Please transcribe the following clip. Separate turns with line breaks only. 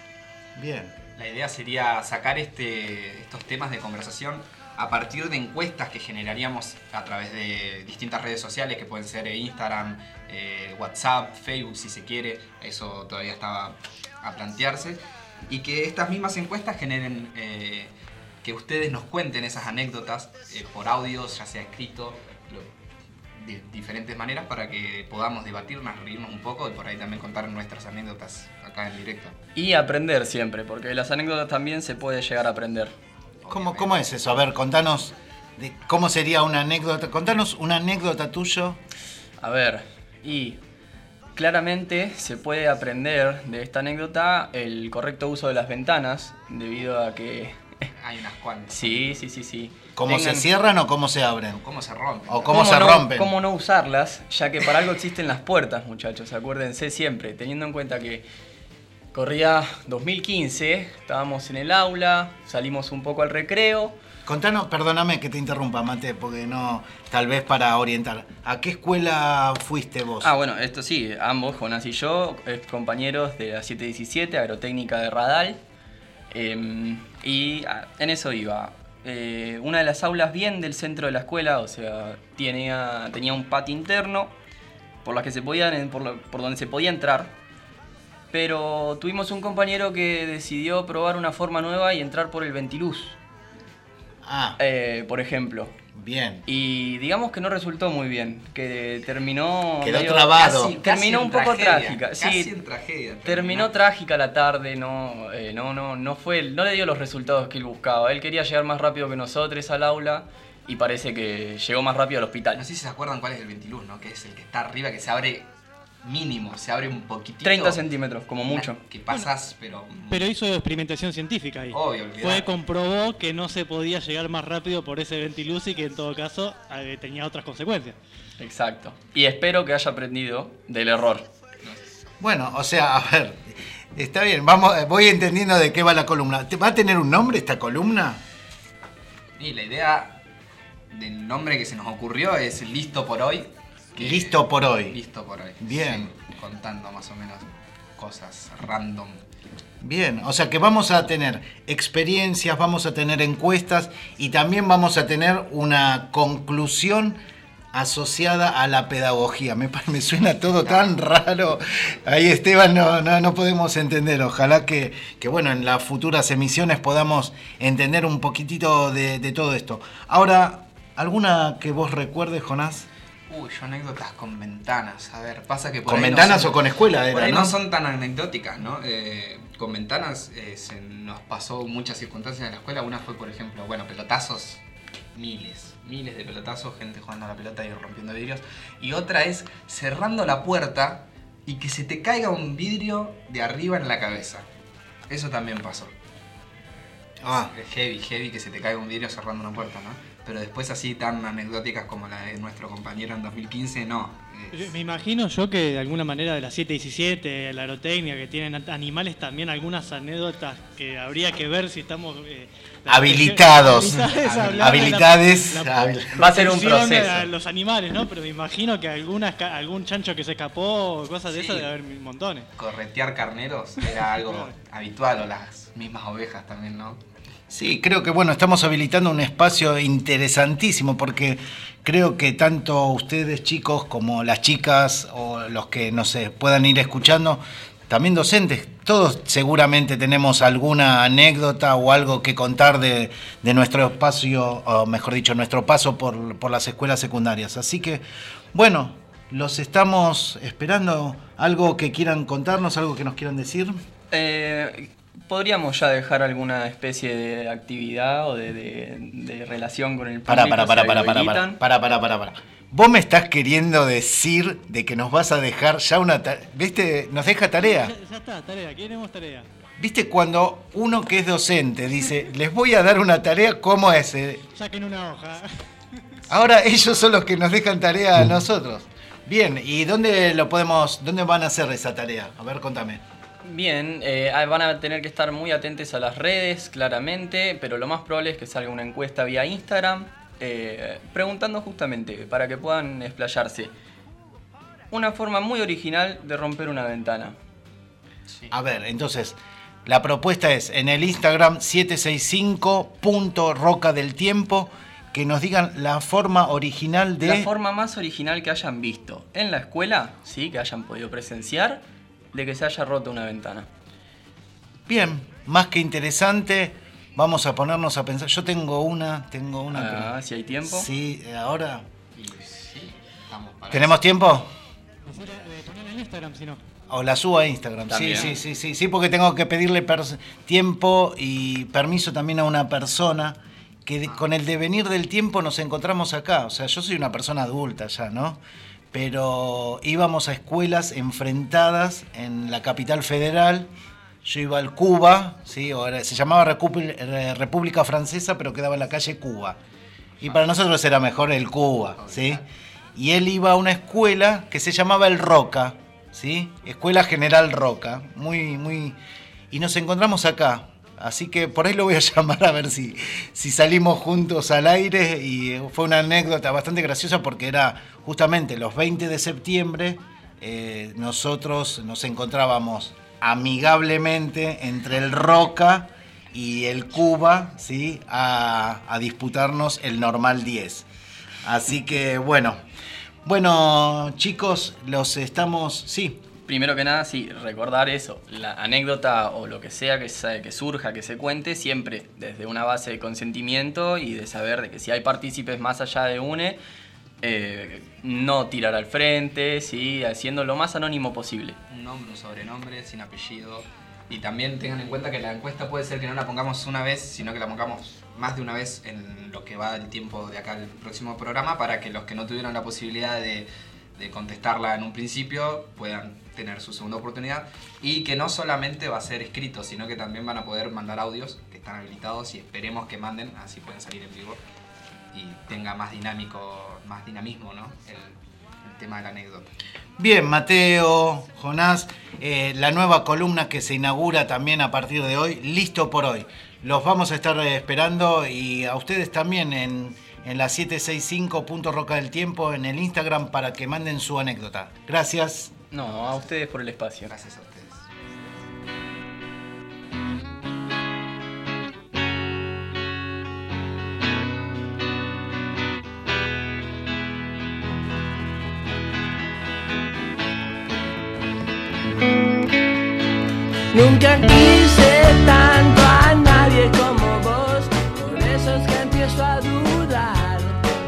Bien.
La idea sería sacar este, estos temas de conversación a partir de encuestas que generaríamos a través de distintas redes sociales que pueden ser Instagram, eh, WhatsApp, Facebook si se quiere, eso todavía estaba a plantearse, y que estas mismas encuestas generen eh, que ustedes nos cuenten esas anécdotas eh, por audios, ya sea escrito, de diferentes maneras para que podamos debatirnos, reírnos un poco y por ahí también contar nuestras anécdotas acá en directo.
Y aprender siempre, porque de las anécdotas también se puede llegar a aprender.
¿Cómo, ¿Cómo es eso? A ver, contanos de cómo sería una anécdota. Contanos una anécdota tuyo.
A ver, y claramente se puede aprender de esta anécdota el correcto uso de las ventanas, debido a que...
Hay unas cuantas.
Sí, sí, sí, sí.
¿Cómo
Tengan-
se cierran o cómo se abren?
¿Cómo se rompen?
O cómo, se
no,
rompen.
¿Cómo no usarlas? Ya que para algo existen las puertas, muchachos. Acuérdense siempre, teniendo en cuenta que corría 2015, estábamos en el aula, salimos un poco al recreo.
Contanos, perdóname que te interrumpa, Mate, porque no, tal vez para orientar. ¿A qué escuela fuiste vos?
Ah, bueno, esto sí, ambos, Jonas y yo, compañeros de la 717, Agrotécnica de Radal. Eh, y ah, en eso iba. Eh, una de las aulas bien del centro de la escuela, o sea, tenía, tenía un patio interno por, las que se podían, por, lo- por donde se podía entrar. Pero tuvimos un compañero que decidió probar una forma nueva y entrar por el ventiluz.
Ah.
Eh, por ejemplo.
Bien.
Y digamos que no resultó muy bien, que terminó...
Quedó
medio-
trabado.
casi-
Casi
terminó un poco
tragedia,
trágica.
casi
sí,
en tragedia
terminó
terminó.
trágica la tarde, no, eh, no, no, no fue, no le dio los resultados que él buscaba. Él quería llegar más rápido que nosotros al aula y parece que llegó más rápido al hospital.
No sé si se acuerdan cuál es el ventiluz, ¿no? Que es el que está arriba, que se abre mínimo, se abre un poquitito.
30 centímetros, como mucho.
Que pasas, pero...
Pero hizo experimentación científica ahí.
Obvio, olvidate.
Fue, comprobó que no se podía llegar más rápido por ese ventiluz y que en todo caso eh, tenía otras consecuencias.
Exacto. Y espero que haya aprendido del error.
Bueno, o sea, a ver, está bien, vamos, eh, voy entendiendo de qué va la columna. ¿Te- ¿Va a tener un nombre esta columna?
Y la idea del nombre que se nos ocurrió es Listo por hoy.
Listo por hoy.
Listo por hoy.
Bien.
Sí, contando más o menos cosas random.
Bien, o sea que vamos a tener experiencias, vamos a tener encuestas y también vamos a tener una conclusión asociada a la pedagogía. Me, me suena todo tan raro. Ahí Esteban no, no, no podemos entender. Ojalá que, que, bueno, en las futuras emisiones podamos entender un poquitito de, de todo esto. Ahora, ¿alguna que vos recuerdes, Jonás?
Uy, yo anécdotas con ventanas. A ver, pasa que por
¿Con
ahí no
ventanas
son-
o con escuela
Por
era,
ahí
no?
no son tan anecdóticas, ¿no? Eh, con ventanas eh, se nos pasó muchas circunstancias en la escuela. Una fue, por ejemplo, bueno, pelotazos, miles, miles de pelotazos, gente jugando a la pelota y rompiendo vidrios. Y otra es cerrando la puerta y que se te caiga un vidrio de arriba en la cabeza. Eso también pasó.
Ah.
Es heavy, heavy que se te caiga un vidrio cerrando una puerta, ¿no? Pero después así tan anecdóticas como la de nuestro compañero en 2015, no.
Yo- Me imagino yo que de alguna manera de la 717, la aerotecnia, que tienen animales también, algunas anécdotas que habría que ver si estamos... eh,
Habilitados.
habilitades a hablar de la-
Habilitades.
la
Habil-
Va a ser un proceso.
A los animales, ¿no? Pero me imagino que algunas, algún chancho que se escapó, cosas de
Sí.
esas, debe haber montones.
Corretear carneros era algo habitual, o las mismas ovejas también, ¿no?
Sí, creo que bueno, estamos habilitando un espacio interesantísimo porque creo que tanto ustedes chicos como las chicas o los que no sé puedan ir escuchando, también docentes, todos seguramente tenemos alguna anécdota o algo que contar de, de nuestro espacio, o mejor dicho, nuestro paso por, por las escuelas secundarias. Así que, bueno, los estamos esperando. ¿Algo que quieran contarnos, algo que nos quieran decir?
Eh, Podríamos ya dejar alguna especie de actividad o de, de- de relación con el público.
Para, para, para, para, para,
habilitan.
para, para, para, para. Vos me estás queriendo decir de que nos vas a dejar ya una tarea. ¿Viste? Nos deja tarea.
Ya, ya está, tarea, queremos tarea.
¿Viste cuando uno que es docente dice, les voy a dar una tarea, ¿cómo es? eh?
Saquen una hoja.
Ahora ellos son los que nos dejan tarea a nosotros. Bien, ¿y dónde lo podemos, dónde van a hacer esa tarea? A ver, contame.
Bien, eh, ah, van a tener que estar muy atentos a las redes, claramente, pero lo más probable es que salga una encuesta vía Instagram, eh, preguntando justamente, para que puedan explayarse, una forma muy original de romper una ventana.
A ver, entonces, la propuesta es en el Instagram 765.roca del tiempo que nos digan la forma original de...
La forma más original que hayan visto en la escuela, sí, que hayan podido presenciar, de que se haya roto una ventana.
Bien, más que interesante. Vamos a ponernos a pensar. Yo tengo una, tengo una.
Ah, si hay tiempo.
Sí, ahora.
Y sí, estamos para
¿Tenemos tiempo?
Eh, ponela en Instagram si no.
O la subo a Instagram. Sí,
También.
sí, sí, sí, sí, porque tengo que pedirle tiempo y permiso también a una persona que de- con el devenir del tiempo nos encontramos acá. O sea, yo soy una persona adulta ya, ¿no? Pero íbamos a escuelas enfrentadas en la capital federal. Yo iba al Cuba, ¿sí? Se llamaba República Francesa, pero quedaba en la calle Cuba. Y para nosotros era mejor el Cuba, ¿sí? Y él iba a una escuela que se llamaba El Roca, ¿sí? Escuela General Roca, muy, muy... Y nos encontramos acá, así que por ahí lo voy a llamar a ver si, si salimos juntos al aire y eh, fue una anécdota bastante graciosa porque era justamente los 20 de septiembre, eh, nosotros nos encontrábamos amigablemente entre el Roca y el Cuba, ¿sí? A, a disputarnos el normal 10. Así que bueno, bueno chicos, los estamos, sí,
Primero que nada, sí, recordar eso, la anécdota o lo que sea que, que surja, que se cuente, siempre desde una base de consentimiento y de saber de que si hay partícipes más allá de UNE, eh, no tirar al frente, ¿sí? haciendo lo más anónimo posible.
un nombre, un sobrenombre, sin apellido. Y también tengan en cuenta que la encuesta puede ser que no la pongamos una vez, sino que la pongamos más de una vez en lo que va el tiempo de acá al próximo programa para que los que no tuvieron la posibilidad de, de contestarla en un principio puedan tener su segunda oportunidad y que no solamente va a ser escrito, sino que también van a poder mandar audios que están habilitados y esperemos que manden, así pueden salir en vivo y tenga más dinámico, más dinamismo, ¿no? El, el tema de la anécdota.
Bien, Mateo, Jonás, eh, la nueva columna que se inaugura también a partir de hoy, listo por hoy. Los vamos a estar eh, esperando y a ustedes también en, en la 765.roca del tiempo en el Instagram para que manden su anécdota. Gracias.
No, a ustedes por el espacio.
Gracias a ustedes.
Nunca quise